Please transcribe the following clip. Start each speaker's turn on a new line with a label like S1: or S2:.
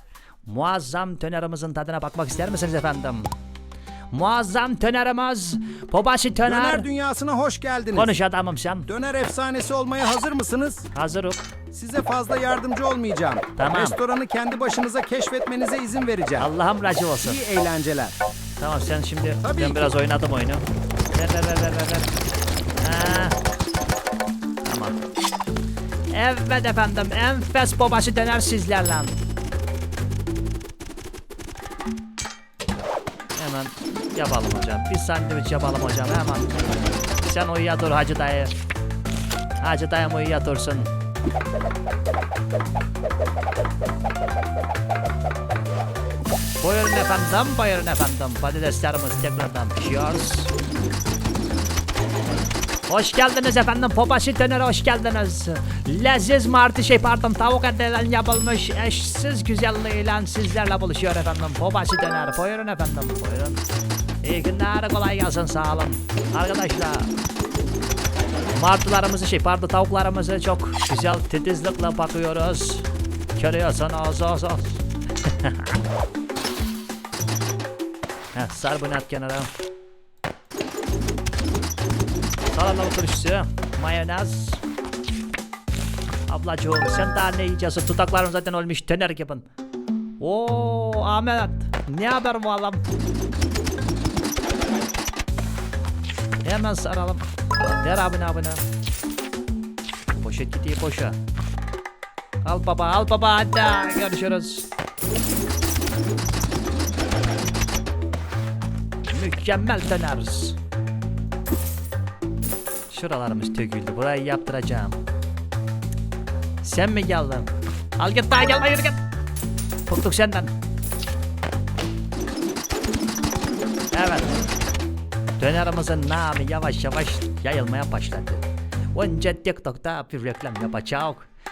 S1: Muazzam dönerimizin tadına bakmak ister misiniz efendim? Muazzam dönerimiz babası döner.
S2: Döner dünyasına hoş geldiniz.
S1: Konuş adamım sen.
S2: Döner efsanesi olmaya hazır mısınız?
S1: Hazırım.
S2: Size fazla yardımcı olmayacağım.
S1: Tamam.
S2: Restoranı kendi başınıza keşfetmenize izin vereceğim.
S1: Allah'ım razı olsun.
S2: İyi eğlenceler.
S1: Tamam sen şimdi
S2: Tabii
S1: ben
S2: ki.
S1: biraz oynadım oyunu. Ver ver ver ver ver. ver. Ha. Tamam. Evet efendim enfes babası döner sizlerle. Hemen yapalım hocam. Bir sandviç yapalım hocam hemen. Sen uyuya dur Hacı dayı. Hacı dayım uyuya dursun. Buyurun efendim, buyurun efendim. Patateslerimiz tekrardan pişiyor. Hoş geldiniz efendim. Popaşi dönere hoş geldiniz. Leziz martı şey pardon tavuk etinden yapılmış eşsiz güzelliğiyle sizlerle buluşuyor efendim. Popaşi döner. Buyurun efendim, buyurun. İyi günler, kolay gelsin, sağ olun. Arkadaşlar, martılarımızı şey pardon tavuklarımızı çok güzel titizlikle bakıyoruz. Görüyorsunuz, os, os. Heh, sar bunu at kenara. Salatalık turşusu, mayonez. Ablacığım sen daha ne yiyeceksin? Tutaklarım zaten olmuş döner gibi. Oo Ahmet ne haber bu adam? Hemen saralım. Ver abine abine. Poşet gidiyor boşa. Al baba al baba hadi görüşürüz. Mükemmel döneriz. Şuralarımız töküldü. Burayı yaptıracağım. Sen mi geldin? Al git daha gelme yürü git. Korktuk senden. Evet. Dönerimizin namı yavaş yavaş yayılmaya başladı. Önce TikTok'ta bir reklam yapacak.